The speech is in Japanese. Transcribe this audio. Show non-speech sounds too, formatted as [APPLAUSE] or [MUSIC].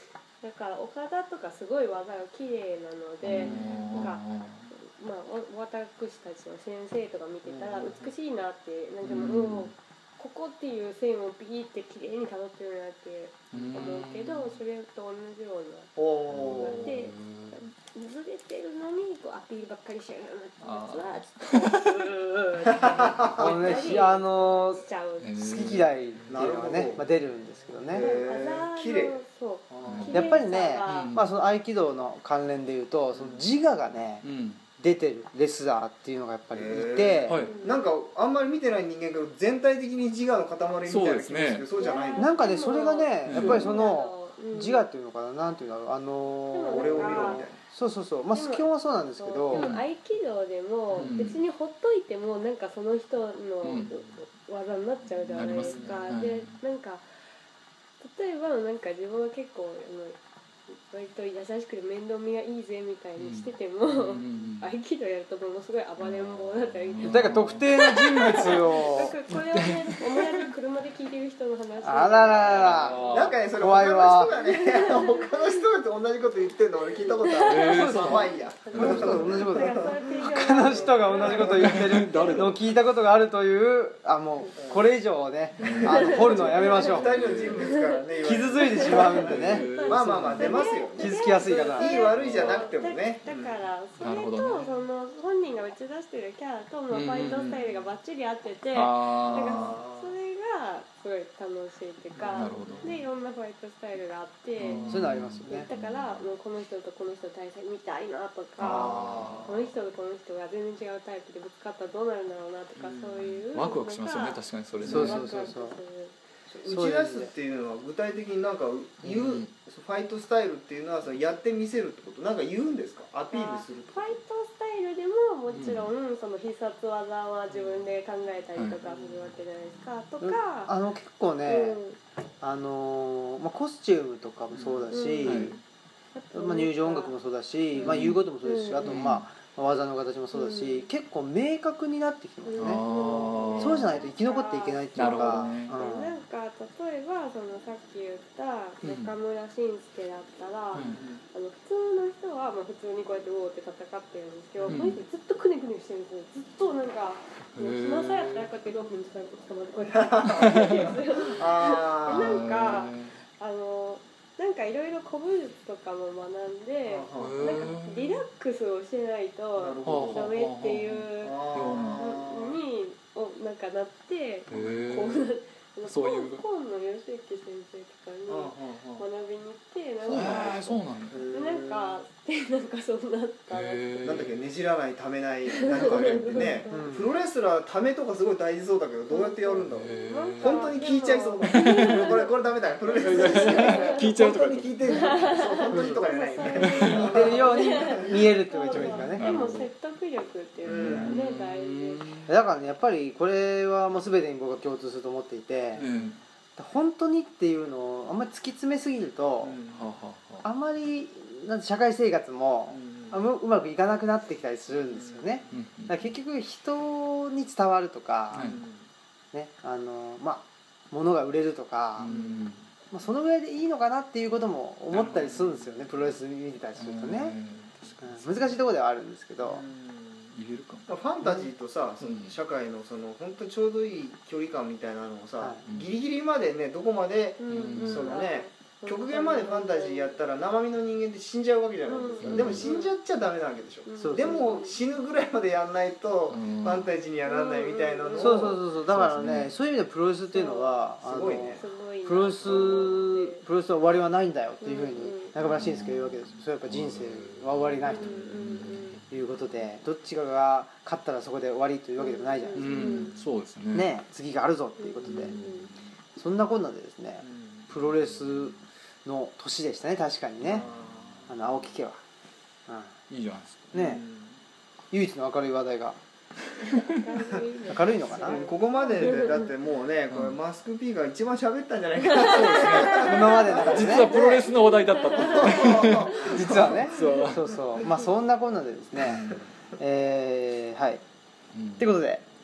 だから岡田とかすごい技が綺麗なのでなんかまあお私たちの先生とか見てたらうん美しいなってなんかもううんうんここっていう線をビーって綺麗にたどってるなって思うけどそれと同じようおおなーでずれてるのにこうアピールばっかりしちゃうようなやつは [LAUGHS] あのねやっぱりひあのちょっとしちゃう。えー好き嫌いっていうのなるはほねど、まあ、出るんですけどね、へ技の綺麗そうやっぱりね綺麗さがうんまあその合気道の関連でいうとその自我がねうん出てるレスラーっていうのがやっぱりいへて、はいなんかあんまり見てない人間けど全体的に自我の塊みたいな気がするけどそうじゃないのなんかねそれがねやっぱりその、うん自我っていうのかななんていうのあの俺を見ろみたいそうそうそうまあ基本はそうなんですけでども合気道でもうん別にほっといてもなんかその人のうん技になっちゃうじゃないですか、なりますねでなんか例えばなんか自分は結構あの割と優しくて面倒見がいいぜみたいにしてても、うんうん合気道やるとものすごい暴れん坊だったり。うんだから特定の人物なん [LAUGHS] をかこれをね、お前ら車で聞いてる人の話あららららあーなんかねそれ怖他いのわ人がね [LAUGHS] 他の人と同じこと言ってんの俺聞いたことある、えーまあまあいいやここの人と同じことだからそ [LAUGHS] れって非常に他の人が同じこと言ってる誰だのを聞いたことがあるというあもうこれ以上ねあの掘るのはやめましょう二人の人物からね言われて傷ついてしまうんでねまあまあまあ出ますよ傷つきやすいかなねいい悪いじゃなくてもねだだからそなるれほと、どねその本人が打ち出してるキャラとのファイトスタイルがバッチリ合ってて、なんかあそれがすごい楽しいっていうーなかるほどでいろんなファイトスタイルがあって、うんそういうのありますよねだからもうこの人とこの人の対戦見たいなとかあこの人とこの人が全然違うタイプでぶつかったらどうなるんだろうなとか、うんそういうワクワクしますよね確かにそれねそうそうそうワクワクするー打ち出すっていうのは具体的になんか言う、うんファイトスタイルっていうのはそのやってみせるってことなんか言うんですかアピールするってフこァイトスタイルでももちろんその必殺技は自分で考えたりとかするわけじゃないですか、とか、あの結構うんね、あのーまあ、コスチュームとかもそうだし、はいまあ、入場音楽もそうだし、うんまあ、言うこともそうですし、うんあと、まあ、技の形もそうだし、うん結構明確になってきてますうねん、あーそうじゃないと生き残っていけないっていうかなるほどねなんか例えばそのさっき言った中村慎介だったら、あの普通の人はまあ普通にこうやってウォーって戦ってるんですけど、うんこの人ずっとクネクネしてるんですよずっとなんかへー暇さやったらこうやってロープに捕まってこうやってや [LAUGHS] ってるんですよとあなーんかあのなんかいろいろ古武術とかも学んであなんかリラックスをしなないるとほどダメっていうあのーにをなんかなってへーこうなんかそういう今野義行先生とかにあ学びに行ってなんあーかそうなんだーなんかでなんかそうなったなってへーなんだっけねじらないためないなんかねってねうんプロレスラーためとかすごい大事そうだけどどうやってやるんだろうへーなんか本当に聞いちゃいそうだこれこれダメだプロレスラー聞いちゃうとか本当に聞いてんじゃんそう本当にとかじゃないよね似てるように見えるっていうのが一番いいですからでねも説得力っていうのがねうん大事だからねやっぱりこれはもう全てに僕は共通すると思っていて、うん本当にっていうのをあんまり突き詰めすぎると、はあはあはああまりなんて社会生活も、うんあううまくいかなくなってきたりするんですよね、うんうんだから結局人に伝わるとか、はいねあのまあ物が売れるとか、うんまあ、そのぐらいでいいのかなっていうことも思ったりするんですよねプロレス見てたりするとね、うん難しいところではあるんですけど、入れるかもまあファンタジーとさ、そのうん社会のその本当にちょうどいい距離感みたいなのをさ、はギリギリまでねどこまでうんそうだね極限までファンタジーやったら生身の人間って死んじゃうわけじゃないですか、うんでも死んじゃっちゃダメなわけでしょ、うんそうでも死ぬぐらいまでやんないとうんファンタジーにはなんないみたいなのを、うんそうそうそうそうだからそうですねねそういう意味でプロレスっていうのはあすのごいねすごいなプロレスプロレスは終わりはないんだよっていうふうにうん中村慎介が言うわけですそれはやっぱ人生は終わりないうんうんということでどっちかが勝ったらそこで終わりというわけでもないじゃないでうんそうですすねかね次があるぞっていうことでうんそんなこんなでですねうんプロレスの年でしたね確かにねあの青木家は、いいじゃないですかうん、ね唯一の明るい話題が明明るいのかなうんここまででだってもうねこうれんマスク P が一番喋ったんじゃないかな今までの中で実ねはプロレスの話題だったと実はねそそううそうまあそんなこんなでです [LAUGHS] ねえー、はいってこことで